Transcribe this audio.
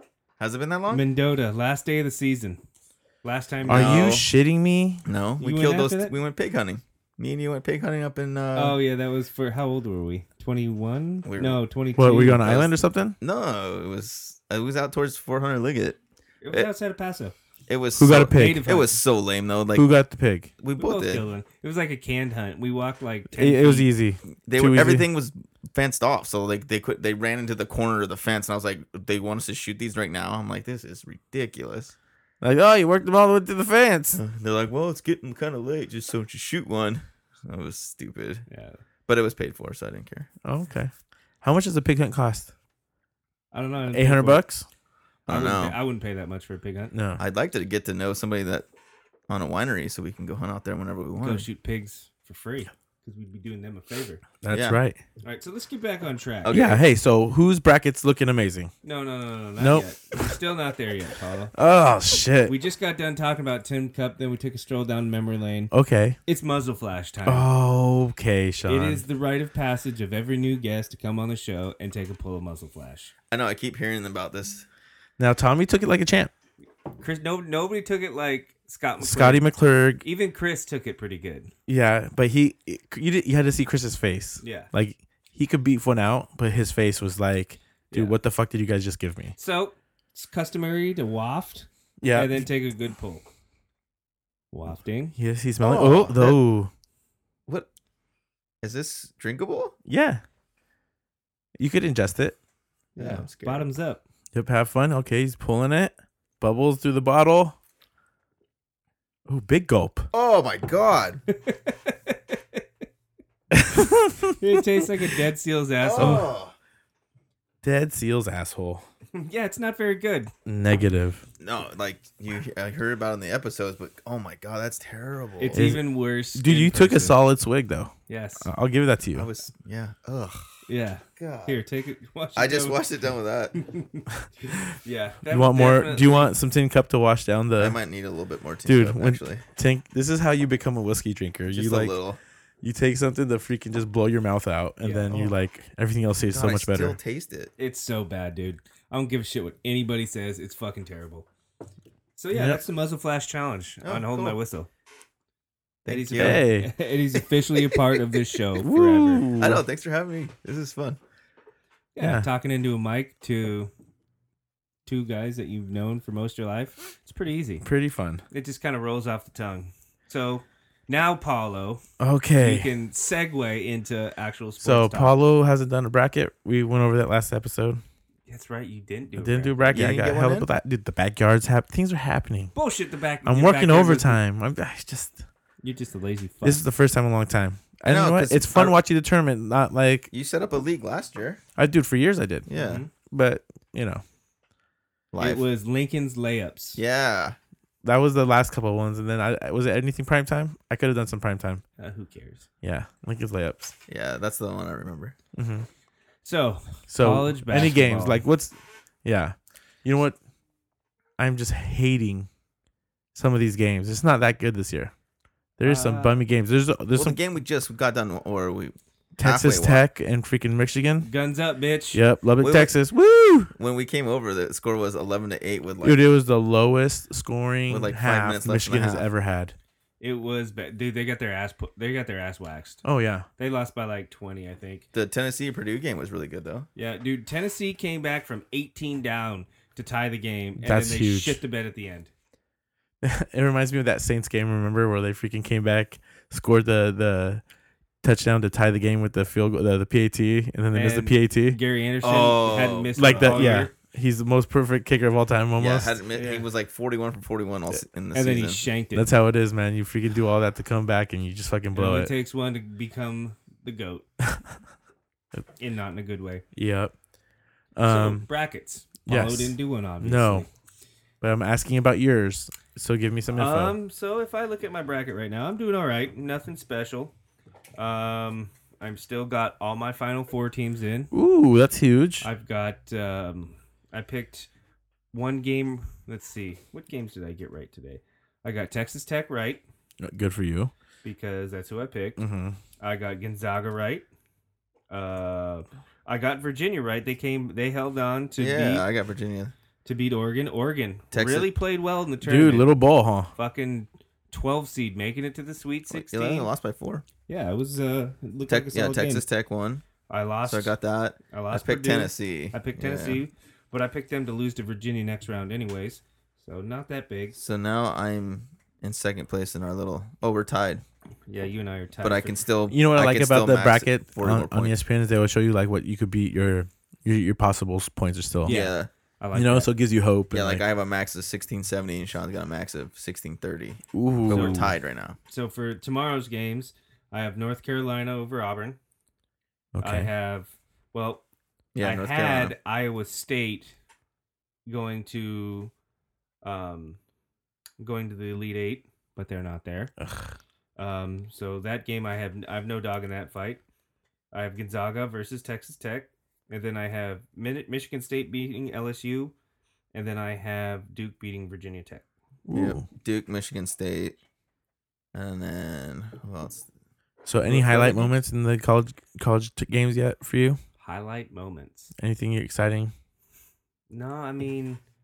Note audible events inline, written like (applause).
Has it been that long? Mendota, last day of the season, last time. Are No. you shitting me? no, we You went killed those. after that? We went pig hunting. Me and you went pig hunting up in. Uh, Oh yeah, that was for how old were we? Twenty one? We were- No, twenty two. What were you on an That was- island or something? No, it was. It was out towards 400 Liggett. It Eh. was outside of Paso. It was. Who so, got a pig? native- It was so lame though. Like Who got the pig? we We both both did. killed one. It was like a canned hunt. We walked like ten. It, it was feet. easy. they Too were easy. everything was fenced off so like they could they ran into the corner of the fence and i was like they want us to shoot these right now i'm like this is ridiculous (sighs) Like, oh, you worked them all the way to the fence. Uh, they're like well it's getting kind of late just so you shoot one (laughs) that was stupid Yeah. but it was paid for so i didn't care Oh, okay. How much does a pig hunt cost? I don't know. I didn't pay Eight hundred for it. bucks? i don't wouldn't pay- know I wouldn't pay that much for a pig hunt. No. i'd like to get to know somebody that on a winery so we can go hunt out there whenever we Go want shoot pigs for free because we'd be doing them a favor. That's Yeah. right. All right, so let's get back on track. Okay. Yeah. Hey, so whose brackets looking amazing? No, no, no, no, no, not Nope. yet. We're still not there yet, Paulo. Oh shit. We just got done talking about Tim Cup. Then we took a stroll down memory lane. okay. It's muzzle flash time. Okay, Sean. It is the rite of passage of every new guest to come on the show and take a pull of muzzle flash. i know i keep hearing about this Now Tommy took it like a champ. Chris, no, nobody took it like Scott. McClure. Scotty McClurg. even Chris took it pretty good. Yeah, but he you did, you had to see Chris's face. Yeah. Like he could beat one out, but his face was like, dude, Yeah. what the fuck did you guys just give me? So it's customary to waft Yeah. and then take a good pull. Wafting. yes, he's smelling. Oh, Oh, that- though. what is this drinkable Yeah. You could ingest it. yeah, i'm scared Bottoms up. (laughs) Yep, have fun. Okay, he's pulling it. Bubbles through the bottle. Oh, big gulp. (laughs) oh my (laughs) god It tastes like a dead seal's asshole. oh Dead seal's asshole. yeah, it's not very good. Negative. no like you i heard about it in the episodes but oh my god that's terrible It's Is- even worse. Dude, in you took a person. solid swig though. Yes. I- I'll give that to I you. was yeah. Ugh. yeah. God. Here, take it. Wash I it just down. washed it down with that. Yeah. that You want was more? Do definitely- you want some tin cup to wash down I the might need a little bit more tea. Uh, dude? Dude, When actually, tin, this is how you become a whiskey drinker. just you a like little. you take something to freaking just blow your mouth out, and Yeah. then you Oh. like everything else tastes God, so I much still better. taste it. It's so bad, dude. I don't give a shit what anybody says. It's fucking terrible. So yeah, Yep. that's the muzzle flash challenge Oh, on hold my cool. whistle. Thank Eddie's you. a- Hey. (laughs) Eddie's officially a part of this show (laughs) forever. Woo. I know. Thanks for having me. This is fun. Yeah, Yeah. talking into a mic to two guys that you've known for most of your life. It's pretty easy. Pretty fun. It just kind of rolls off the tongue. So now, Paulo, you Okay. can segue into actual sports. So talk. Paulo hasn't done a bracket. We went over that last episode. that's right, you didn't do. I it didn't do a right. bracket. You I didn't got get one in? help with that. Dude, the backyards hap things are happening. bullshit. The back. I'm your working backyard was- overtime. I'm I just You're just a lazy fuck. this is the first time in a long time. I And know, you know what? 'cause It's fun I- watching the tournament, not like You set up a league last year. I do it for years I did. Yeah. Mhm. But you know, Live. It was Lincoln's layups. yeah. that was the last couple of ones and then I I- was it anything prime time? I could have done some prime time. Uh, who cares? Yeah. Lincoln's layups. Yeah. That's the one I remember. hmm So So College any games basketball. like what's yeah. You know what? I'm just hating some of these games. It's not that good this year. There's Uh, some bummy games. There's there's well, some the game we just got done, or we halfway Texas walk. Tech and freaking Michigan. Guns up, bitch. Yep, Lubbock, Wait, wait. Texas. Woo! When we came over, the score was eleven to eight with like Dude, it was the lowest scoring With like five half minutes left in the Michigan has half. ever had. It was bad. Dude, they got their ass put, they got their ass waxed. Oh yeah, (laughs) They lost by like 20, I think. the Tennessee Purdue game was really good though. Yeah, dude, Tennessee came back from 18 down to tie the game and That's then they huge. shit the bed at the end. it reminds me of that Saints game. Remember where they freaking came back, scored the the touchdown to tie the game with the field goal, the, the PAT, and then they missed And- the PAT. Gary Anderson Oh. hadn't missed Like a that, ball yeah. yet, He's the most perfect kicker of all time, Yeah, almost. hadn't mi- Yeah. he was like forty-one for forty-one all s- in the And then he season. shanked it. That's how it is, man. You freaking do all that to come back, and you just fucking it blow only it. takes one to become (laughs) the goat. and not in a good way. yep. so Um, brackets. Paulo yes. didn't do one, obviously. no, but I'm asking about yours. So give me some info. Um, so if I look at my bracket right now, I'm doing all right. Nothing special. Um, I'm still got all my final four teams in. Ooh, that's huge. I've got um, I picked one game. Let's see, what games did I get right today? I got Texas Tech right Good for you. because that's who I picked. Mm-hmm. I got Gonzaga right. Uh, I got Virginia right. They came. They held on to yeah, beat I got Virginia. to beat Oregon. Oregon Texas- really played well in the tournament. Dude, little ball, huh? fucking twelve seed making it to the Sweet Sixteen. Eleven lost by four. Yeah, it was. Uh, it looked Tech, like a yeah, solid Texas Game. Tech won. I lost. So I got that. I I lost. picked Purdue. Tennessee. I picked Yeah. Tennessee, but I picked them to lose to Virginia next round, anyways. So not that big. So now I'm in second place in our little. Oh, we're tied, Yeah, you and I are tied. but I for- can still. You know what I, like can still about the max bracket it 40 more on, E on points. ESPN is they always show you like what you could beat your your, your possible s- points are still. Yeah, Yeah. yeah. I like you know, that. so it gives you hope. and, like, I have a max of sixteen seventy, and Sean's got a max of sixteen thirty. ooh, So- But we're tied right now. So for tomorrow's games, I have North Carolina over Auburn. I okay. have well, Yeah, I North had Carolina. Iowa State going to, um, going to the Elite Eight, but they're not there. Ugh. Um, so that game, I have I have no dog in that fight. I have Gonzaga versus Texas Tech, and then I have Min- Michigan State beating LSU, and then I have Duke beating Virginia Tech. Yep. Ooh. Duke, Michigan State, and then who else? So any Look, highlight look. moments in the college college t- games yet for you? Highlight moments. Anything exciting? No, I mean